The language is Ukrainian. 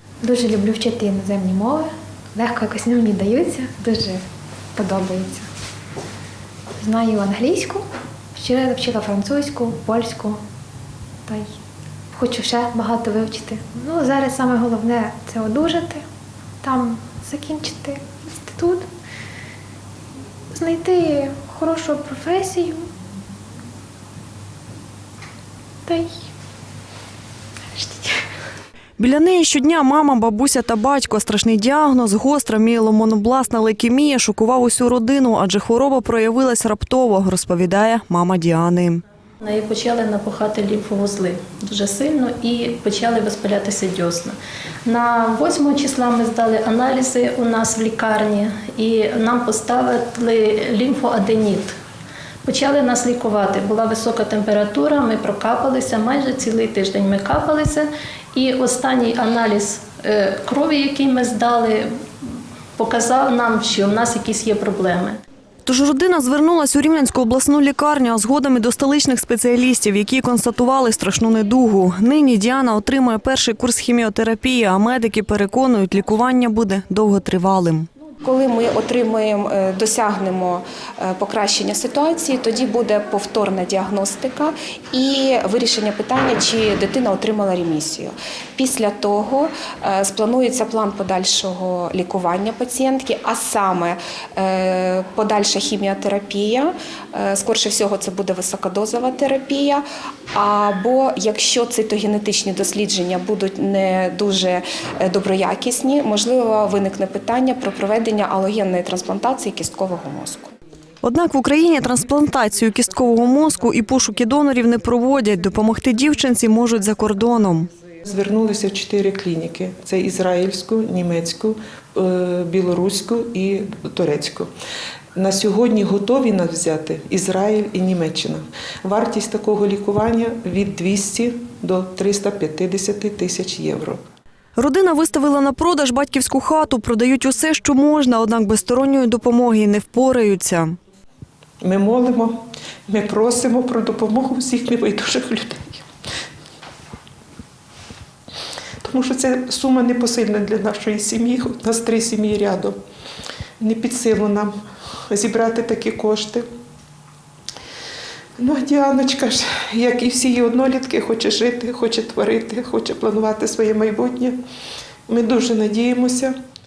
Дуже люблю вчити іноземні мови. Легко якось мені даються, дуже подобається. Знаю англійську, ще вчила французьку, польську. Та й хочу ще багато вивчити. Ну, зараз саме головне це одужати, там закінчити інститут, знайти хорошу професію. Та й. Біля неї щодня мама, бабуся та батько. Страшний діагноз, гостра міеломонобласна лейкемія шокував усю родину, адже хвороба проявилась раптово, розповідає мама Діани. В неї почали напухати лімфовузли дуже сильно і почали воспалятися дьосна. На 8 числа ми здали аналізи у нас в лікарні і нам поставили лімфоаденіт. Почали нас лікувати. Була висока температура, ми прокапалися майже цілий тиждень. Ми капалися, і останній аналіз е, крові, який ми здали, показав нам, що в нас якісь є проблеми. Тож родина звернулась у Рівненську обласну лікарню, а згодом і до столичних спеціалістів, які констатували страшну недугу. Нині Діана отримує перший курс хіміотерапії, а медики переконують, лікування буде довготривалим. Коли ми отримаємо, е, досягнемо е, покращення ситуації, тоді буде повторна діагностика і вирішення питання, чи дитина отримала ремісію. Після того е, спланується план подальшого лікування пацієнтки, а саме подальша хіміотерапія. Скорше всього, це буде високодозова терапія. Або якщо цитогенетичні дослідження будуть не дуже доброякісні, можливо, виникне питання про проведення алогенної трансплантації кісткового мозку. Однак в Україні трансплантацію кісткового мозку і пошуки донорів не проводять. Допомогти дівчинці можуть за кордоном. Звернулися в чотири клініки: це ізраїльську, німецьку, е, білоруську і турецьку. На сьогодні готові нас взяти Ізраїль і Німеччина. Вартість такого лікування від 200 до 350 тисяч євро. Родина виставила на продаж батьківську хату, продають усе, що можна, однак без сторонньої допомоги не впораються. Ми молимо, ми просимо про допомогу всіх небайдужих людей. Тому що це сума непосильна для нашої сім'ї. У нас три сім'ї рядом. Не під силу нам зібрати такі кошти. Ну, Діаночка ж, як і всі її однолітки, хоче жити, хоче творити, хоче планувати своє майбутнє. Ми дуже надіємося.